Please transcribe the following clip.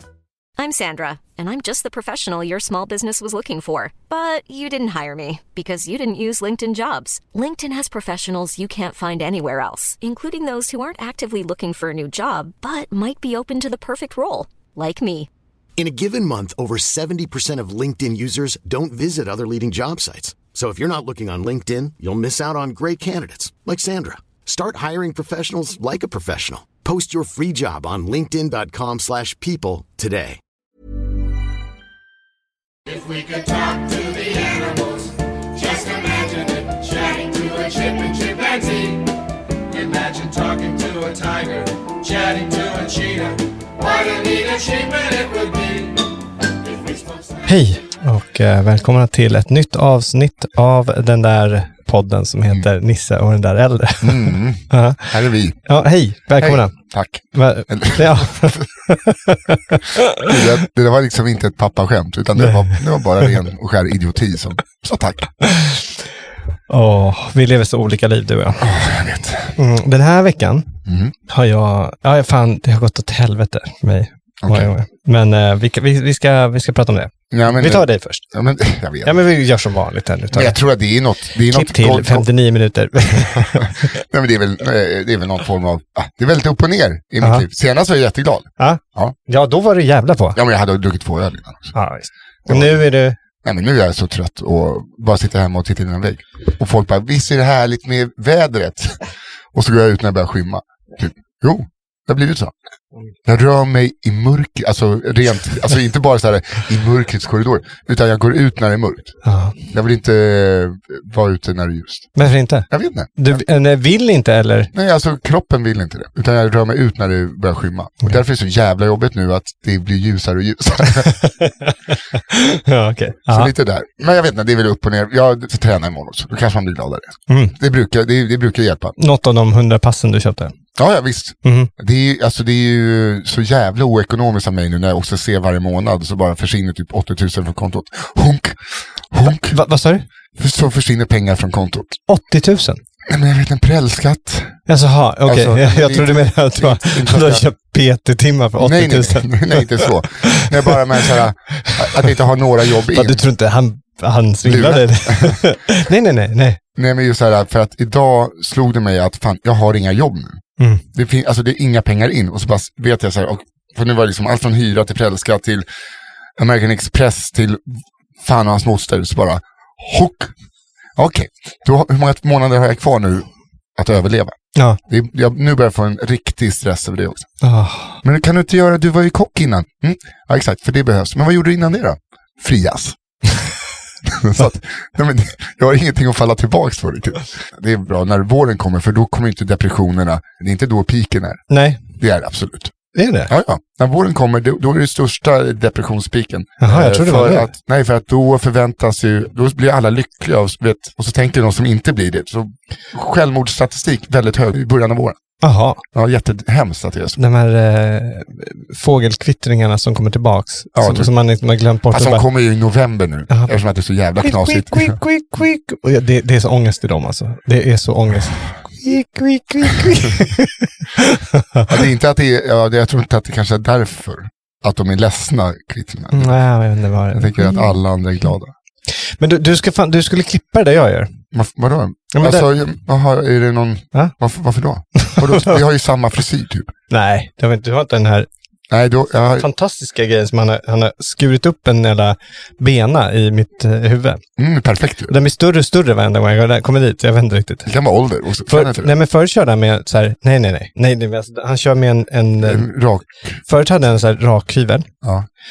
I'm Sandra, and I'm just the professional your small business was looking for. But you didn't hire me because you didn't use LinkedIn jobs. LinkedIn has professionals you can't find anywhere else, including those who aren't actively looking for a new job but might be open to the perfect role, like me. In a given month, over 70% of LinkedIn users don't visit other leading job sites. So if you're not looking on LinkedIn, you'll miss out on great candidates like Sandra. Start hiring professionals like a professional. Post your free job on linkedin.com slash people today. If we could talk to the animals, just imagine it. Chatting to a chip and chimpanzee. Imagine talking to a tiger, chatting to a cheetah. What a neat achievement it would be. If we spoke Hej och eh, välkomna till ett nytt avsnitt av den där podden som heter Nisse och den där äldre. Mm, Ja. här är vi. ja, hej, välkomna. Hej, Tack. Va- Ja, Det där, det där var liksom inte ett pappaskämt, utan det var, det var bara ren och skär idioti som sa tack. Åh, vi lever så olika liv du och jag. Jag vet. Mm, den här veckan Mm. har jag, ja fan det har gått åt helvete för mig. många Okej. gånger. Men eh, vi, vi, vi, ska, vi ska prata om det. Ja, men, Vi tar dig först. Ja, men, jag vet. Ja, men vi gör som vanligt här nu. Tar men vi. jag tror att det är något... Det är Klipp till något 59 minuter. Nej, men det, är väl, eh, det är väl någon form av... ah, Det är väldigt upp och ner i Aha. mitt liv. Senast var jag jätteglad. ja. Ja. ja, då var du jävla på. Ja, men jag hade druckit två öl innan. också. Ja, visst. och nu är du, Nej, men nu är jag så trött och bara sitter hemma och tittar in i en vägg. Och folk bara, visst är det härligt med vädret? Och så går jag ut när det börjar skymma. Typ, jo, det har blivit så. Jag rör mig i mörker, alltså rent, alltså inte bara så här i mörkrets korridor, utan jag går ut när det är mörkt. ja. Jag vill inte eh, vara ute när det är ljust. varför inte? Jag vet inte. Du eh, nej, vill inte eller? Nej, alltså kroppen vill inte det. Utan jag rör mig ut när det börjar skymma. Och därför är det så jävla jobbigt nu att det blir ljusare och ljusare. Ja, okej. Så Ja. lite där. Men jag vet inte, det är väl upp och ner. Jag ska träna imorgon också. Då kanske man blir gladare. Mm. Det, brukar, det, det brukar hjälpa. Något av de hundra passen du köpte? Ja, ja visst. Mhm. Det, är, ju- alltså, det är ju så jävla oekonomiskt av mig nu när jag också ser varje månad så bara försvinner typ 80 000 från kontot. Hunk! Hunk! Va, vad sa du? Så försvinner pengar från kontot. 80 000? Nej, men jag vet en prälskatt. Alltså, ha, okej. Alltså, jag jag det- trodde du menade att du har- det- det- du har köpt PT-timmar för 80 000. Nej, nej, nej, nej, inte så. Nej, bara med så här, att inte ha några jobb Va, du in. tror inte han, han svindlade? nej, nej, nej. nej. Nej, men just så här, för att idag slog det mig att fan, jag har inga jobb nu. Mm. Det, fin- alltså, det är inga pengar in. Och så bara s- vet jag så här, och, för nu var det liksom allt från hyra till prälska till American Express till fan och hans moster. Så bara, hock! Okej, då hur många månader har jag kvar nu att överleva? Ja. Det, är- jag, nu börjar jag få en riktig stress över det också. Ah, Men kan du inte göra, du var ju kock innan. Mm? Ja, exakt, för det behövs. Men vad gjorde du innan det då? Frias. så att, nej men, jag har ingenting att falla tillbaks på riktigt. Det är bra när våren kommer, för då kommer inte depressionerna, det är inte då piken är. nej, Det är det absolut. det är det. Ja, ja. När våren kommer, då, då är det största depressionspiken. Jaha, jag Eh, trodde det för var det. att, Nej, för att då förväntas ju, då blir alla lyckliga och, vet, och så tänker de som inte blir det. Så självmordsstatistik väldigt hög i början av våren. Jaha, Ja, jättehemskt att det är så. de här eh, fågelkvittringarna som kommer tillbaks. Ja, som, typ. som man inte man har glömt bort. Alltså och de bara, kommer ju i november nu, Jaha. eftersom att det är så jävla quick, quick, knasigt. quick, quick, quick. Och ja, det, det är så ångest i dem alltså. Det är så ångest. Quick, quick, quick, quick. Ja, det är inte att det är, ja, det, jag tror inte att det kanske är därför att de är ledsna, kvitterna. Nej, jag vet inte vad det Jag är. tänker att alla andra är glada. Men Men, du, du, ska fan, du skulle klippa det där jag gör. vadå? Ja, men alltså, jaha, är det någon, Va? varför, varför då? Vadå? Vi har ju samma frisyr typ. Nej, det har inte, du har inte den här Nej, då, jag, fantastiska grejen som han har, han har skurit upp en jävla bena i mitt eh, huvud. mm, perfekt ju. Och Den blir större och större varenda gång jag går- kommer dit. Jag vet inte riktigt. Det kan vara ålder också. Kan inte För, det? nej, men förut körde han med så här, nej, nej, nej. nej, nej men alltså, han kör med en, en eh, En Rak. förut hade han en så här rakhyvel. Mm. Ja.